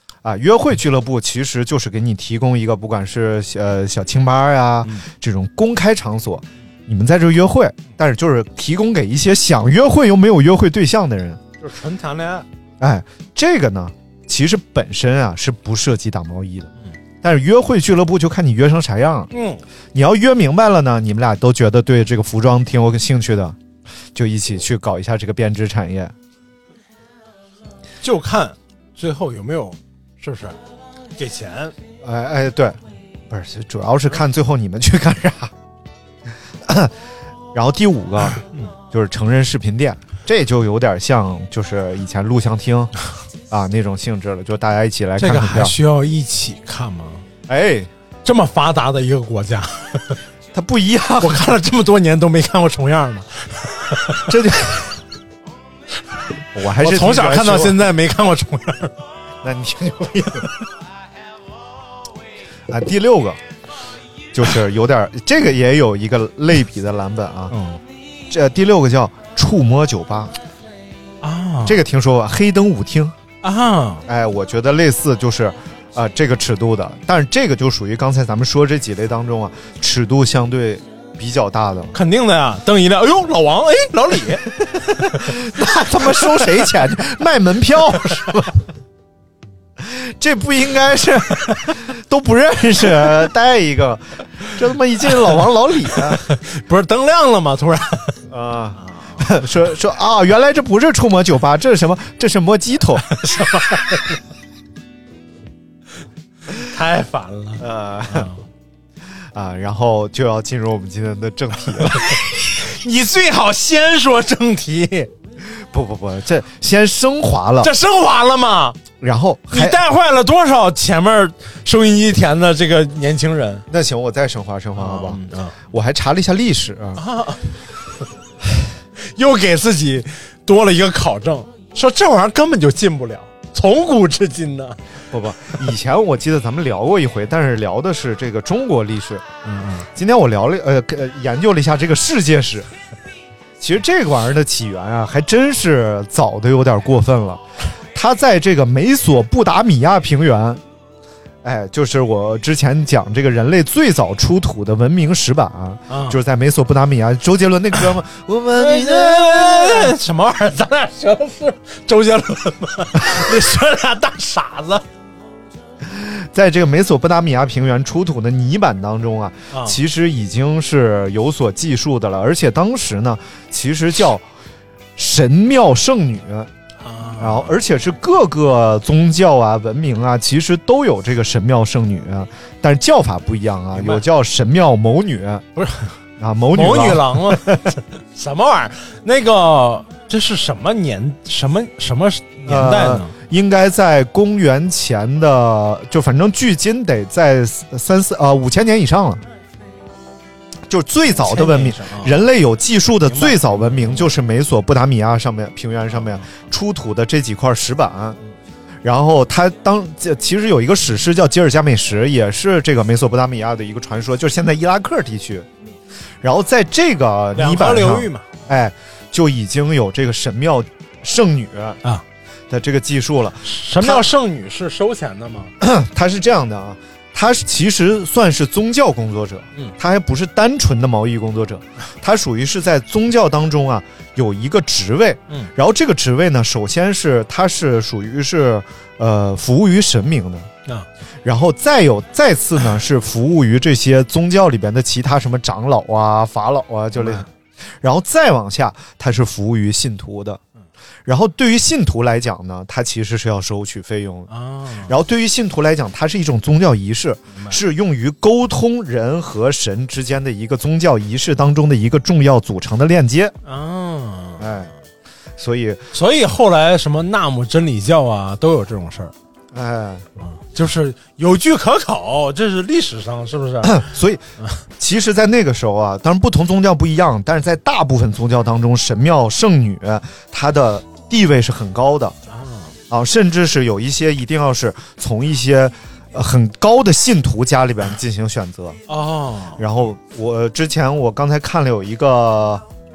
啊，约会俱乐部其实就是给你提供一个，不管是呃小清吧呀、这种公开场所，你们在这约会，但是就是提供给一些想约会又没有约会对象的人。就是纯谈恋爱，哎，这个呢，其实本身啊是不涉及打毛衣的嗯，但是约会俱乐部就看你约成啥样了。嗯，你要约明白了呢，你们俩都觉得对这个服装挺有兴趣的，就一起去搞一下这个编织产业。就看最后有没有，是不是给钱？哎哎，对，不是，主要是看最后你们去干啥。 然后第五个嗯就是成人视频店，这就有点像就是以前录像 厅啊那种性质了，就大家一起来这看个看还票。需要一起看吗？哎，这么发达的一个国 家，它不一样，我看了这么多年都没看过重样的，这就 我还我是从小看到在。现在没看过重样的。那你挺牛逼的。啊，第六个就是有点儿这个也有一个类比的蓝本啊。嗯这第六个叫触摸酒吧，啊这个听说过，黑灯舞厅。啊，。哎，我觉得类似就是，啊、这个尺度的，但是这个就属于刚才咱们说这几类当中啊，尺度相对比较大的了肯定的呀。灯一亮，哎呦，老王，哎，老 李，那他妈收谁钱？卖门票是吧？这不应该是都不认识带一个，这他妈一进老王老李啊！不是灯亮了吗？突然，啊说说啊，原来这不是触摸酒吧，这是什么？这是摸鸡头。太烦了。呃，啊，然后就要进入我们今天的正题了。 你最好先说正题，不不不，这先升华了，这升华了吗？然后你还带坏了多少前面收音机前的这个年轻人？那行，我再升华升华好不好？嗯啊我还查了一下历史啊，又给自己多了一个考证，说这玩意儿根本就进不了，从古至今呢。不不，以前我记得咱们聊过一回，但是聊的是这个中国历史。嗯今天我聊了呃呃研究了一下这个世界史。其实这个玩意儿的起源啊，还真是早的有点过分了。它在这个美索不达米亚平原，哎，就是我之前讲这个人类最早出土的文明石板啊，啊就是在美索不达米亚。周杰伦那歌嘛， 我们嗯，什么玩意儿？咱俩学的是周杰伦 吗？你说俩大傻子在这个美索不达米亚平原出土的泥板当中啊，啊其实已经是有所记述的了，而且当时呢，其实叫神庙圣女，然啊后而且是各个宗教啊、文明啊，其实都有这个神庙圣女，啊但是叫法不一样啊，明白有叫神庙某女，不是啊，某女某女郎郎吗？ 什么玩意儿？那个这是什么年什么什么呃年代呢？应该在公元前的，就反正距今得在三四呃五千年以上了。就是最早的文明5000年以上啊，人类有技术的白最早文明就是美索不达米亚上面平原上啊面出土的这几块石板。嗯然后它当其实有一个史诗叫《吉尔加美什》，也是这个美索不达米亚的一个传说，就是现在伊拉克地区。然后在这个两泥河板流上域，嘛，哎，就已经有这个神庙圣女啊的这个技术了。什么叫圣女是收钱的吗？他是这样的啊，他是其实算是宗教工作者，嗯他还不是单纯的毛衣工作者，他属于是在宗教当中啊有一个职位，嗯然后这个职位呢，首先是他是属于是呃服务于神明的。啊然后再有再次呢，是服务于这些宗教里边的其他什么长老啊、法老啊这类明白，然后再往下，它是服务于信徒的。嗯然后对于信徒来讲呢，它其实是要收取费用的。啊，然后对于信徒来讲，它是一种宗教仪式，是用于沟通人和神之间的一个宗教仪式当中的一个重要组成的链接。啊，哎，所以，所以后来什么纳姆真理教啊，都有这种事儿，哎，就是有据可考，这是历史上是不 啊是？所以，其实，在那个时候啊，当然不同宗教不一样，但是在大部分宗教当中，神庙圣女她的地位是很高的啊，甚至是有一些一定要是从一些呃很高的信徒家里边进行选择。哦，然后我之前我刚才看了有一个，